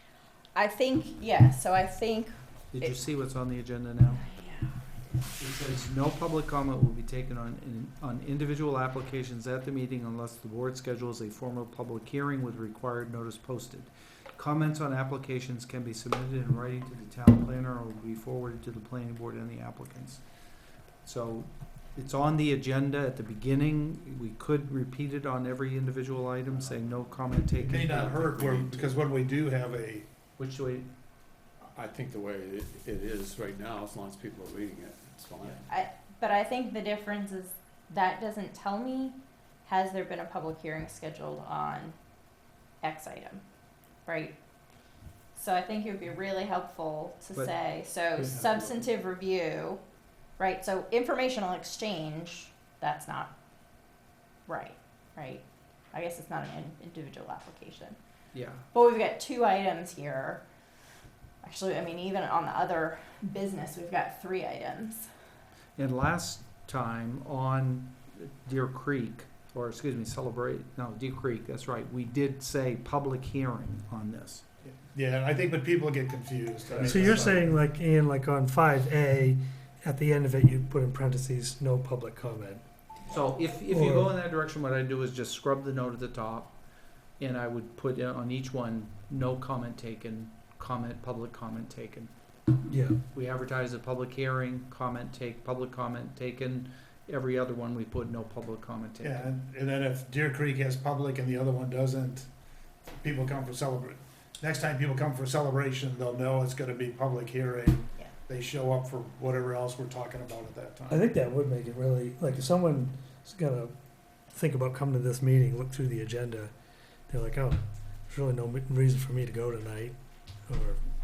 I think, yeah, so I think, Did you It- see what's on the agenda now? yeah. It says, no public comment will be taken on, in- on individual applications at the meeting unless the board schedules a formal public hearing with required notice posted. Comments on applications can be submitted in writing to the town planner or will be forwarded to the planning board and the applicants. So it's on the agenda at the beginning. We could repeat it on every individual item, saying no comment it taken. may not hurt, where- because when we do have a, Which way, I think the way it, it is right now, as long as people are reading it, it's fine. But I think the difference is that doesn't tell me, has there been a public hearing scheduled on X item, right? So I think it would be really helpful to But- say, so Yeah. substantive review, right, so informational exchange, that's not right, right? I guess it's not an in- individual application. yeah. But we've got two items here. Actually, I mean, even on the other business, we've got three items. And last time on Deer Creek, or excuse me, Celebrate, no, Deer Creek, that's right, we did say public hearing on this. yeah, I think when people get confused. I mean, So you're that's not- saying like, Ian, like on five A, at the end of it, you put in parentheses, no public comment. So if, if you go in that direction, what I do is just scrub the note at the top, and I would put in on each one, no comment taken, comment, public comment taken. Yeah. We advertise a public hearing, comment take, public comment taken, every other one we put no public comment taken. Yeah, and, and then if Deer Creek has public and the other one doesn't, people come for celebrate. Next time people come for celebration, they'll know it's gonna be public hearing. Yeah. They show up for whatever else we're talking about at that I time. think that would make it really, like, if someone's gonna think about coming to this meeting, look through the agenda, they're like, oh, there's really no m- reason for me to go tonight, or,